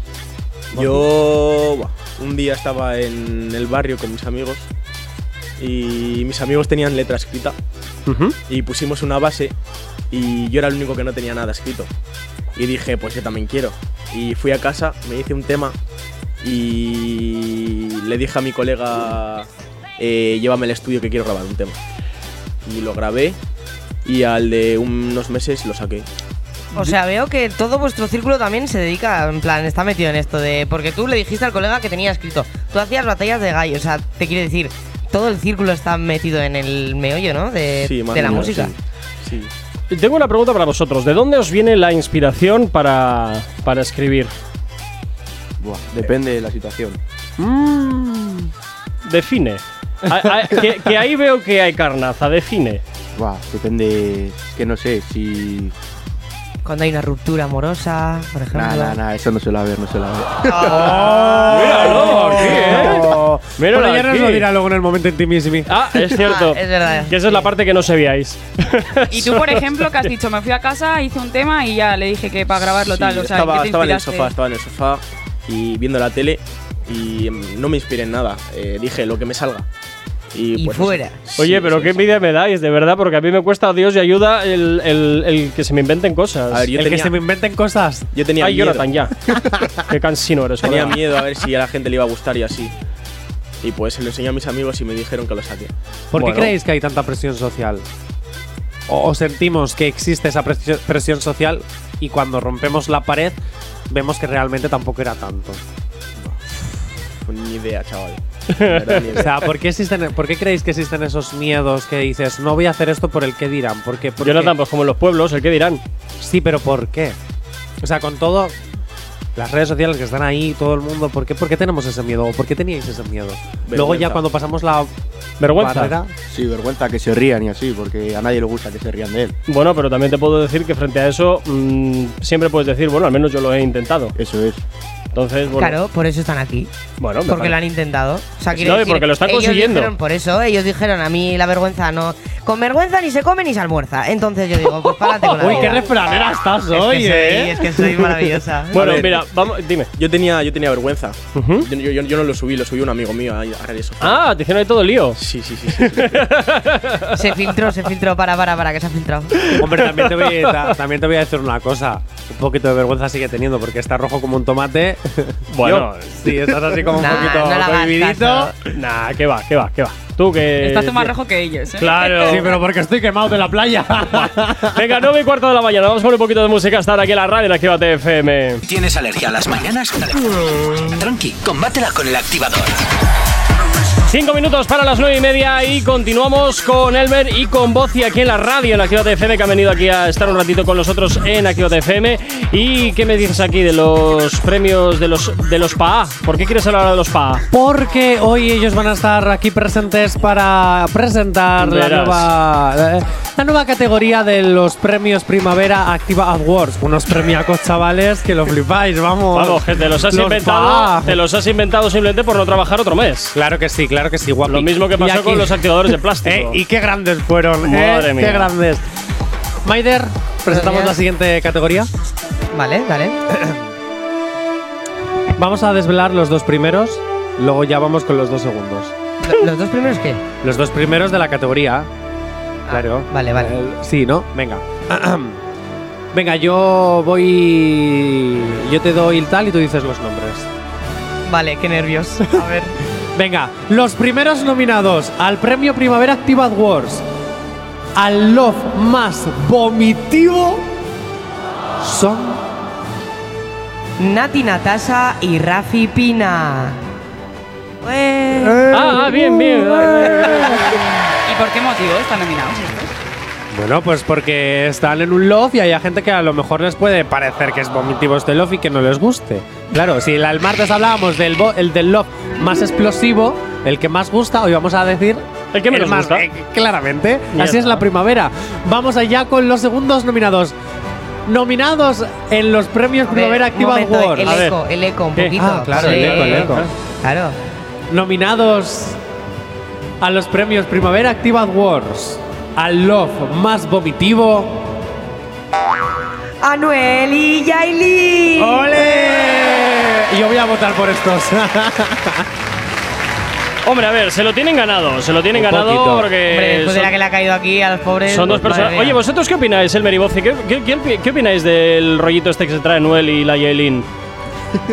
Yo buah, un día estaba en el barrio con mis amigos y mis amigos tenían letra escrita y pusimos una base y yo era el único que no tenía nada escrito. Y dije, pues yo también quiero. Y fui a casa, me hice un tema y le dije a mi colega, eh, llévame al estudio que quiero grabar un tema. Y lo grabé y al de unos meses lo saqué. O sea, veo que todo vuestro círculo también se dedica, en plan, está metido en esto de. Porque tú le dijiste al colega que tenía escrito. Tú hacías batallas de gallo, o sea, te quiere decir, todo el círculo está metido en el meollo, ¿no? Eh, De, Sí, más de o la menos, música. Sí. Tengo una pregunta para vosotros. ¿De dónde os viene la inspiración para, para escribir? Buah, depende de la situación. Define. Mm. A- a- que, que ahí veo que hay carnaza. Define. Buah, depende, es que no sé, si... Cuando hay una ruptura amorosa, por ejemplo. Nada, nada, eso no se la ver, no se la ver. Míralo aquí, ¿eh? Míralo Bueno, ya nos lo aquí. dirá luego en el momento intimísimo. Ah, es cierto. Ah, es verdad. Que esa es la parte que no se veáis. Y tú, por ejemplo, que has dicho, me fui a casa, hice un tema y ya le dije que para grabarlo Sí, tal. O sea, estaba, ¿qué te estaba en el inspiraste? sofá, estaba en el sofá y viendo la tele y mm, no me inspiré en nada. Eh, dije lo que me salga. Y, pues, no sé. Oye, pero qué envidia me dais, de verdad, porque a mí me cuesta Dios y ayuda el, el- el que se me inventen cosas. A ver, yo El que tenía- se me inventen cosas. Yo tenía Ay, miedo. Jonathan, ya. qué cansino eres, Tenía colega. miedo a ver si a la gente le iba a gustar y así. Y pues se lo enseñé a mis amigos y me dijeron que lo saqué. ¿Por Bueno, qué creéis que hay tanta presión social? O, o sentimos que existe esa presi- presión social y cuando rompemos la pared vemos que realmente tampoco era tanto? pues, Ni idea, chaval. De verdad, ni idea. o sea, ¿por qué, existen, ¿por qué creéis que existen esos miedos que dices, no voy a hacer esto por el que dirán? Porque, porque Jonathan, pues como en los pueblos, el que dirán. Sí, pero ¿por qué? O sea, con todo, las redes sociales que están ahí, todo el mundo, ¿por qué, por qué tenemos ese miedo? ¿O por qué teníais ese miedo? Luego ya Vergüenza. cuando pasamos la barrera, Sí, vergüenza que se rían y así, porque a nadie le gusta que se rían de él. Bueno, pero también te puedo decir que frente a eso mm, siempre puedes decir, bueno, al menos yo lo he intentado. Eso es. Entonces, bueno. Claro, por eso están aquí. Bueno, me porque parece. lo han intentado. O sea, No, quiero y decir, porque lo están ellos consiguiendo. dijeron por eso, ellos dijeron a mí la vergüenza no. Con vergüenza ni se come ni se almuerza. Entonces yo digo, pues párate con la Uy, qué vida. refranera estás que hoy, soy- ¿eh? es que soy maravillosa. Bueno, A ver, mira, vamos, dime. Yo tenía, yo tenía vergüenza. yo, yo- yo no lo subí, lo subió un amigo mío a, a redes sociales. Ah, te hicieron ahí todo el lío. Sí, sí, sí. sí, sí. Se filtró, se filtró, para, para, para, que se ha filtrado. Hombre, también te, voy a, ta- también te voy a decir una cosa. Un poquito de vergüenza sigue teniendo porque está rojo como un tomate. Bueno. Yo- sí, estás así como un Nah, poquito no le hagas cohibidito. caso. Nah, que va, que va, que va. Tú que. Estás tú más rojo que ellos, ¿eh? Claro. Sí, pero porque estoy quemado de la playa. Venga, 9 y cuarto de la mañana. Vamos con un poquito de música hasta ahora aquí en la radio en Actívate FM. ¿Tienes alergia a las mañanas? Tranqui, combátela con el activador. Cinco minutos para las nueve y media y continuamos con Elmer y con Bozi aquí en la radio en Activate FM que han venido aquí a estar un ratito con nosotros en Activate FM. ¿Y qué me dices aquí de los premios de los de los PAA? ¿Por qué quieres hablar de los PAA? Porque hoy ellos van a estar aquí presentes para presentar la Verás. nueva, eh, la nueva categoría de los premios Primavera Activa Awards. Unos premiacos, chavales, que lo flipáis, vamos. Vamos, que te los has inventado, pa. te los has inventado simplemente por no trabajar otro mes. Claro que sí, claro que sí, guapi. Lo mismo que Y pasó aquí- con los activadores de Eh, plástico. y qué grandes fueron, Madre eh, mía. qué grandes. Maider, presentamos Gracias. la siguiente categoría. Vale, vale. Vamos a desvelar los dos primeros Luego ya vamos con los dos segundos. ¿Los dos primeros qué? Los dos primeros de la categoría. claro. Ah, Eh, Vale, vale. sí, ¿no? Venga. Venga, yo voy. Yo te doy el tal y tú dices los nombres. Vale, qué nervios. A ver. Venga, los primeros nominados al premio Primavera Active Awards al love más vomitivo son Nati Natasha y Rafi Pina. Pues- Ah, ah, bien, bien. ¿Y por qué motivo están nominados estos? Bueno, pues porque están en un love y hay gente que a lo mejor les puede parecer que es vomitivo este love y que no les guste. Claro, si la- el martes hablábamos del, bo- el del love más explosivo, el que más gusta, hoy vamos a decir El que menos más- gusta. eh, claramente. Ya Así es está. la primavera. Vamos allá con los segundos nominados. Nominados en los premios A ver, Primavera un Activa momento, Awards. El A ver. eco, el eco, un ¿Qué? poquito. Ah, claro, el Sí. eco, el eco. Claro. Nominados a los premios Primavera Activa Awards al Love más vomitivo. Anuel y Yailin. ¡Ole! Yo voy a votar por estos. Hombre, a ver, se lo tienen ganado, se lo tienen Un ganado poquito. porque Hombre, después de son- la que le ha caído aquí a los pobres. Son dos pues, personas. madre Oye, mía. ¿vosotros qué opináis, Elmer y Bozzi? ¿Qué, qué, qué- qué opináis del rollito este que se trae Noel y la Yaelin?